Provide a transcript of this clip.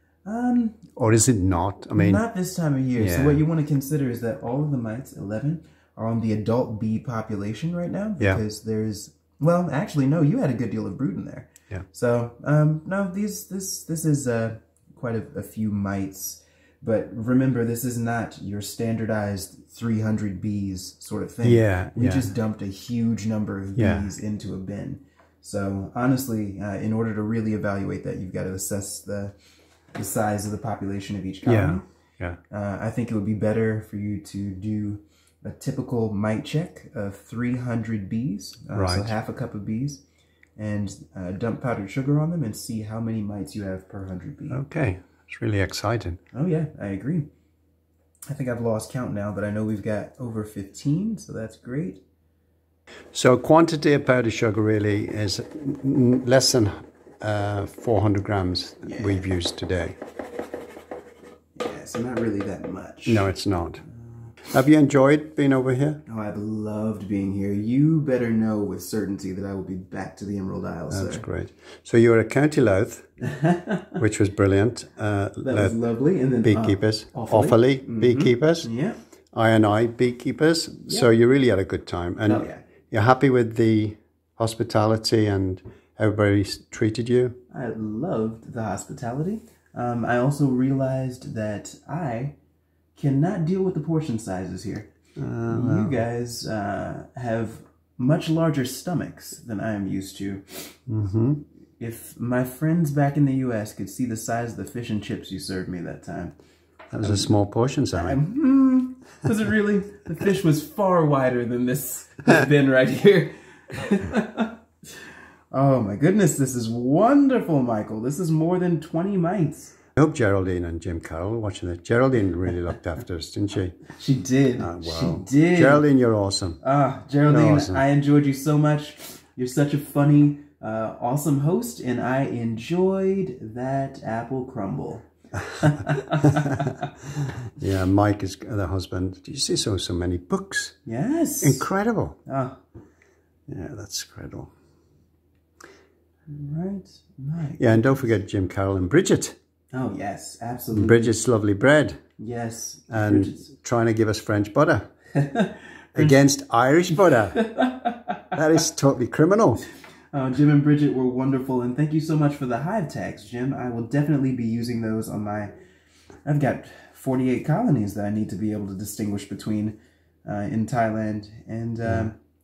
Um, Or is it not? I mean, not this time of year. So what you want to consider is that all of the mites, eleven, are on the adult bee population right now Yeah. because there's well, actually, no, you had a good deal of brood in there. Yeah. So um, no, these this this is uh, quite a, a few mites. But remember, this is not your standardized 300 bees sort of thing. Yeah, We yeah. just dumped a huge number of Yeah. bees into a bin. So honestly, uh, in order to really evaluate that, you've got to assess the the size of the population of each colony. yeah. Uh, I think it would be better for you to do a typical mite check of 300 bees, uh, so half a cup of bees, and uh, dump powdered sugar on them and see how many mites you have per 100 bees. Okay. It's really exciting. Oh, yeah, I agree. I think I've lost count now, but I know we've got over 15, so that's great. So quantity of powdered sugar really is less than uh, 400 grams Yeah. we've used today. Yeah, so not really that much. No, it's not. Have you enjoyed being over here? Oh, I've loved being here. You better know with certainty that I will be back to the Emerald Isle, That's sir. great. So you were at County Louth, which was brilliant. Uh, That Louth was lovely. And then uh, beekeepers, Offaly. Offaly beekeepers, yeah. INI beekeepers. So you really had a good time, and Oh, yeah. You're happy with the hospitality and everybody treated you. I loved the hospitality. Um, I also realized that I cannot deal with the portion sizes here. you guys uh, have much larger stomachs than I am used to. Mm-hmm. If my friends back in the U.S. could see the size of the fish and chips you served me that time, That was a small portion, hmm, was it really? The fish was far wider than this bin right here. oh my goodness, this is wonderful, Michael. This is more than 20 mites. I hope Geraldine and Jim Carroll were watching it. Geraldine really looked after us, didn't she? She did. Wow. She did. Geraldine, you're awesome. Ah, Geraldine, awesome. I enjoyed you so much. You're such a funny, uh, awesome host, and I enjoyed that apple crumble. Yeah, Mike is the husband. Do you see so so many books? Yes. Incredible. Ah, Yeah, that's incredible. right, right. Yeah, and don't forget Jim Carroll and Bridget. Oh, yes, absolutely. Bridget's lovely bread yes. and Bridget's- trying to give us French butter against Irish butter. that is totally criminal. Uh, Jim and Bridget were wonderful, and thank you so much for the hive tags, Jim. I will definitely be using those on my. I've got 48 colonies that I need to be able to distinguish between uh, in Thailand, and um,